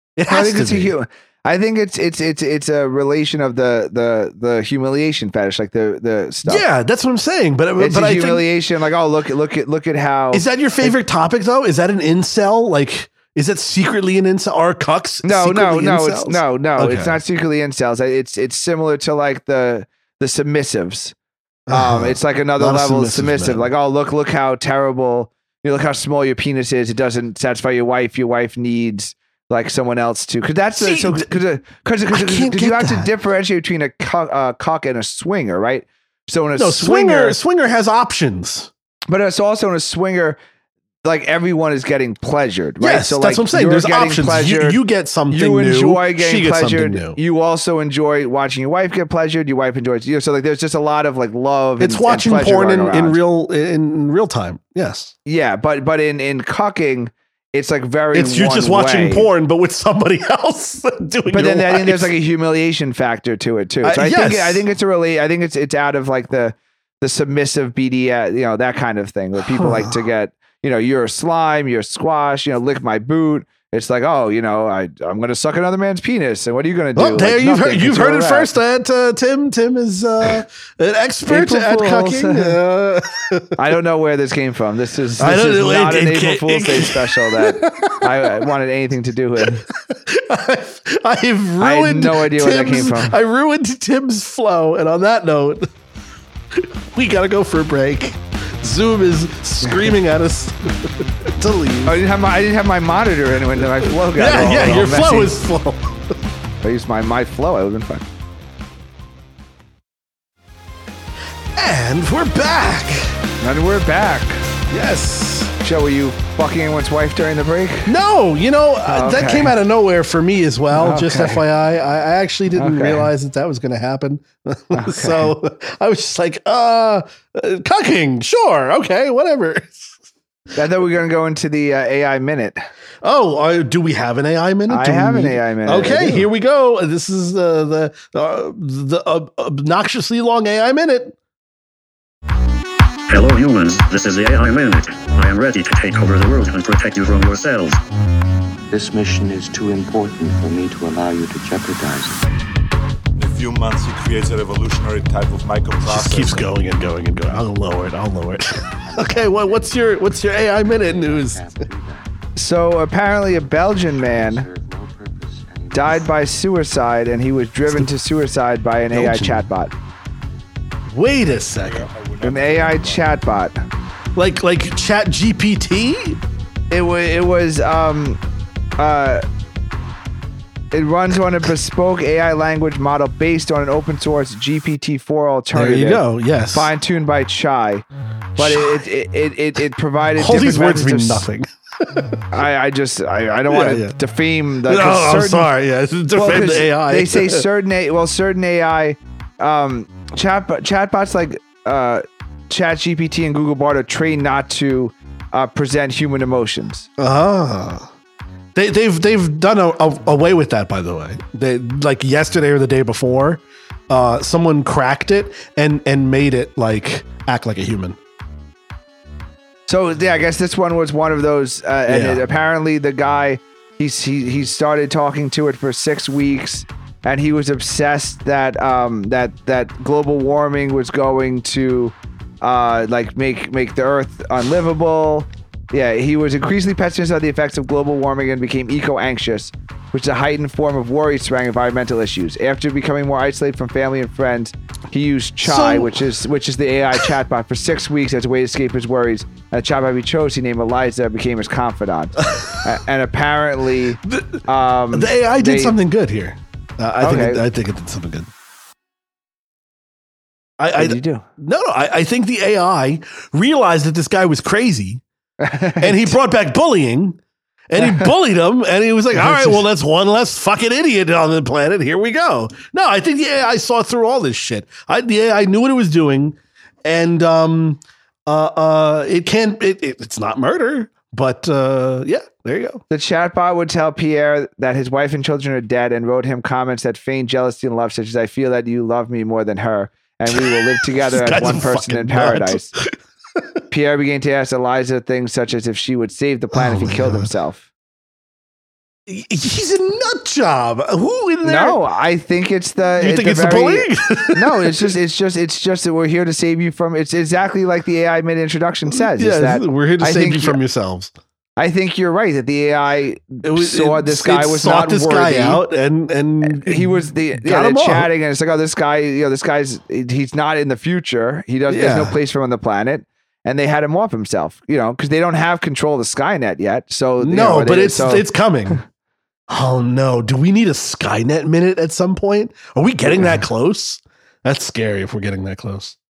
It I has think to it's a be. human. I think it's it's it's it's a relation of the the the humiliation fetish, like the the stuff. yeah, that's what I'm saying. But it's but a I think humiliation. like, oh, look at look at look at how is that your favorite topic though? Is that an incel? Like, is that secretly an incel? Are cucks? no, no, secretly no, it's incels? no, no, Okay. it's not secretly incels. It's it's similar to like the the submissives. Um, Uh-huh. it's like another lot of level of submissive submissive. men. Like, oh, look, look how terrible. You know, look how small your penis is. It doesn't satisfy your wife. Your wife needs like someone else to. Because that's the See, so because because I can't because you get have that. to differentiate between a cock, uh, cock and a swinger, right? So in a no. swinger, Swinger, swinger has options. but it's also in a swinger. Like everyone is getting pleasured, right? Yes, like, that's what I'm saying. you're There's getting options. You, pleasured. you get something you enjoy new. getting she gets pleasured. something new. You also enjoy watching your wife get pleasured. Your wife enjoys you. So like, there's just a lot of like love. It's and, watching and pleasure porn going in, in around. real in real time. Yes, Yeah, but but in in cucking, it's like very. it's you're just one watching way. porn, but with somebody else doing. But your then I think there's life. like a humiliation factor to it too. So Uh, I think yes. I think it's a really I think it's it's out of like the the submissive BDS, you know, that kind of thing where people like to get, you know, you're a slime, you're a squash, you know, lick my boot. It's like, oh, you know, I I'm gonna suck another man's penis, and what are you gonna do? Oh, Like, there you've nothing. heard, you've It's heard all it that. first. At uh, Tim, Tim is uh, an expert April at Fools. cucking. Uh, I don't know where this came from. This is, this I don't is know. It- not an it April ca- Fool's it Day ca- special that I, I wanted anything to do with. I've, I've ruined. had no idea where that came Tim's- from. I ruined Tim's flow, and on that note, we gotta go for a break. Zoom is screaming at us to leave. I didn't have my I didn't have my monitor in when my flow got Yeah, all- yeah, all your messy. flow is full. If I used my my flow, I would have been fine. And we're back. And we're back. Yes. Joe, were you fucking anyone's wife during the break? No, you know, uh, Okay. that came out of nowhere for me as well. Just Okay. FYI, I, I actually didn't Okay. realize that that was going to happen. so I was just like, uh, uh, cucking, sure, okay, whatever. I thought we were going to go into the uh, AI minute. Oh, uh, do we have an AI minute? I Do we have an need- AI minute, I Okay, do. here we go. This is uh, the uh, the ob- obnoxiously long AI minute. Hello humans, this is the AI Minute. I am ready to take over the world and protect you from yourselves. This mission is too important for me to allow you to jeopardize it. In a few months, he creates a revolutionary type of microprocessor. Just keeps going and going and going. I'll lower it. I'll lower it. okay, well, what's your what's your AI minute news? So apparently, a Belgian man Serve no purpose anymore. died by suicide, and he was driven to suicide by an AI Belgian. chatbot. Wait a second. An AI chatbot. Like like Chat GPT? it was it was um uh it runs on a bespoke AI language model based on an open source GPT-4 alternative. Yes. Fine-tuned by Chai, but it it it it, it provided All these different words mean methods of- nothing. I, I just I, I don't want to Yeah, yeah. defame the. No, 'cause I'm certain- Oh, sorry. Yeah, defend well, 'cause the AI. They say certain a well certain AI um chat chatbots like uh ChatGPT and Google Bard are trained not to uh, present human emotions. Ah. They, they've they've done a, a, away with that by the way. They like yesterday or the day before, uh, someone cracked it and and made it like act like a human. So yeah, I guess this one was one of those, uh, and Yeah. it, apparently the guy he's he he started talking to it for six weeks, and he was obsessed that um that that global warming was going to uh like make make the Earth unlivable. Yeah, he was increasingly pessimistic about the effects of global warming and became eco anxious, which is a heightened form of worry surrounding environmental issues. After becoming more isolated from family and friends, he used Chai, So- which which is which is the AI chatbot for six weeks as a way to escape his worries. A chatbot he chose, he named Eliza, became his confidant, A- and apparently, um, The AI did they- something good here. Uh, I think it, Okay. I think it did something good. I, I What did you do? no no I, I think the AI realized that this guy was crazy, and he brought back bullying, and he bullied him, and he was like, all right, well that's one less fucking idiot on the planet. Here we go. No, I think the AI saw through all this shit. I the AI knew what it was doing, and um uh uh it can it, it it's not murder, but uh yeah, there you go. The chatbot would tell Pierre that his wife and children are dead, and wrote him comments that feigned jealousy and love, such as "I feel that you love me more than her, and we will live together This as guy's a one person in fucking nut. paradise." Pierre began to ask Eliza things such as if she would save the planet Oh, if he killed himself. He- He's a nut job. Who in there? No, I think it's the You think it's the very- bullying? no, it's just it's just it's just that we're here to save you from. It's exactly like the AI mid introduction says. yeah, is that we're here to I save think you from yourselves. I think you're right that the AI saw it- this guy it was sought not this worthy. guy out, and and He was the Got yeah, him they're all. chatting, and it's like, oh, this guy, you know, this guy's he's not in the future. He does. Yeah. There's no place for him on the planet. And they had him off himself, you know, because they don't have control of the Skynet yet. So you know, no, it but is, it's so- it's coming. oh no! Do we need a Skynet minute at some point? Are we getting that close? That's scary if we're getting that close.